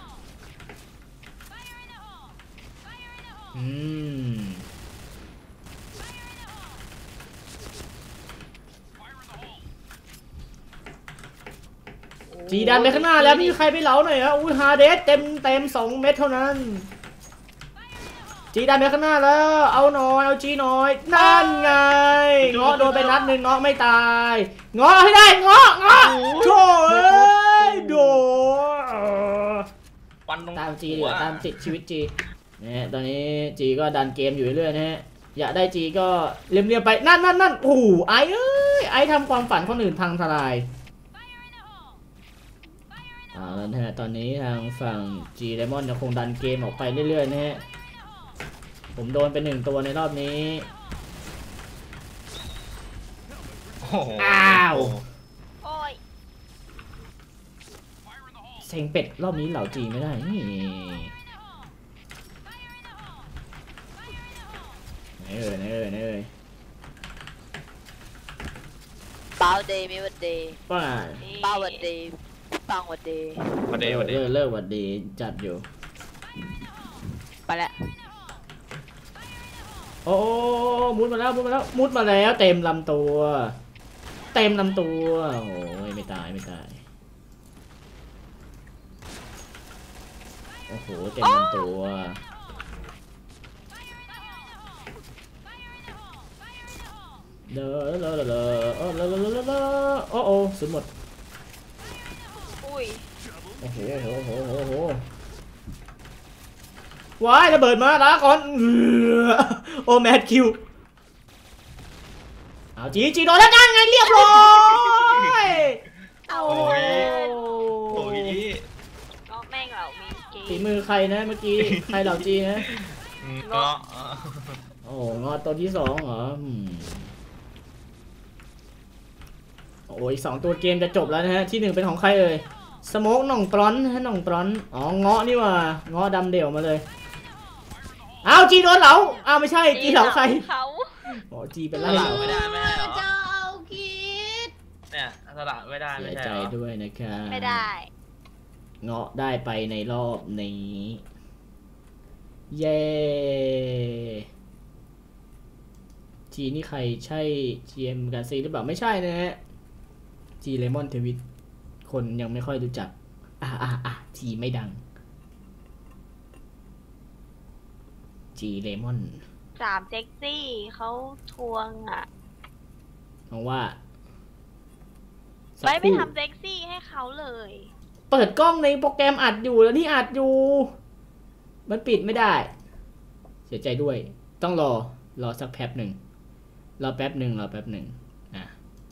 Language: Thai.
อืม จีดันไปข้างหน้าแล้วไม่มีใครไปเหลาหน่อยอะอุ้ยฮาเดสเต็มเต็มสองเม็ดเท่านั้น จีดันไปข้างหน้าแล้ว เอาหน่อย เอาจีหน่อย นั่นไง เงาะโดนไปนัดหนึ่งเงาะไม่ตาย เงาะให้ได้ เงาะ เงาะโถ่เอ้ยโดฟันตรงตามจีหัเดี๋ยววตามจิตชีวิตจีเนี่ยตอนนี้จีก็ดันเกมอยู่เรื่อยๆนะฮะ อยากได้จีก็เรียมๆไป นั่นนั่นนั่นโอ้โหไอ้เอ้ย ไอ้ทำความฝันคนอื่นพังทลายเอาแล้วนะฮะตอนนี้ทางฝั่งจีไดมอนยังคงดันเกมออกไปเรื่อยๆนะฮะ ผมโดนเป็นหนึ่งตัวในรอบนี้โอ้โหอ้าวโอ้ยเซ็งเป็ดรอบนี้เหล่าจีไม่ได้นี่ไหนเอ่ยไหนเอ่ยไหนเอ่ยเปาเดย์มีวันเดย์ป้าเปาวันเดย์ปังวันเดย์วันเดย์วันเดเลิย์กเลิกหวัดดีจัดอยู่ ไปแล้ว โอ้มุดมาแล้วมุดมาแล้วมุดมาแล้ว เต็มลำตัว เต็มลำตัวโอ้ยไม่ตายไม่ตายโอ้โหเต็มลำตัวเด้อเด้อเด้อเด้อเออเด้อเด้อเด้อเด้อโอ้โอ้สุดหมดอุ้ยโอ้โหโอ้โหโอ้โหโอ้โหว้ายระเบิดมาละก่อน โอ้แมทคิวเอาจีจีโดนแล้วกันไงเรียบร้อยเอาโอ้โอ้ยโหโอ้ยก็แม่งเหล่ามีเกฝีมมือใครนะเมื่อกี้ใครเหล่าจีนะเนาะโอ้โหงอตัวที่สองเหรออืมโอ้ยสองตัวเกมจะจบแล้วนะฮะที่หนึ่งเป็นของใครเอ่ยสโมกหน่องตรอนนะฮะหน่องตรอนอ๋อเงาะนี่หว่าเงาะดำเดี่ยวมาเลย อ้าวจีโดนเหลาอ้าวไม่ใช่จีเหลาใครเขาอ๋อจีเป็นสล่าละเหลาไม่ได้ไม่ได้เหรอจะเอาคิดเนี่ยสละไม่ได้เสีไม่ยใช่ใจเหรอด้วยนะครับไม่ได้ เงาะได้ไปในรอบนี้ เย้จีนี่ใครใช่ GM การซีหรือเปล่าไม่ใช่นะฮะจีเลมอนเทวิตคนยังไม่ค่อยรู้จัก อะอะอะจีไม่ดัง จีเลมอนสามเซ็กซี่เขาทวงอะมองว่าสักไม่คไปรู่ทำเซ็กซี่ให้เขาเลย เปิดกล้องในโปรแกรมอัดอยู่แล้วนี่อัดอยู่ มันปิดไม่ได้ เสียใจด้วย ต้องรอ รอสักแป๊บหนึ่ง รอแป๊บหนึ่งรอแป๊บหนึ่งอะ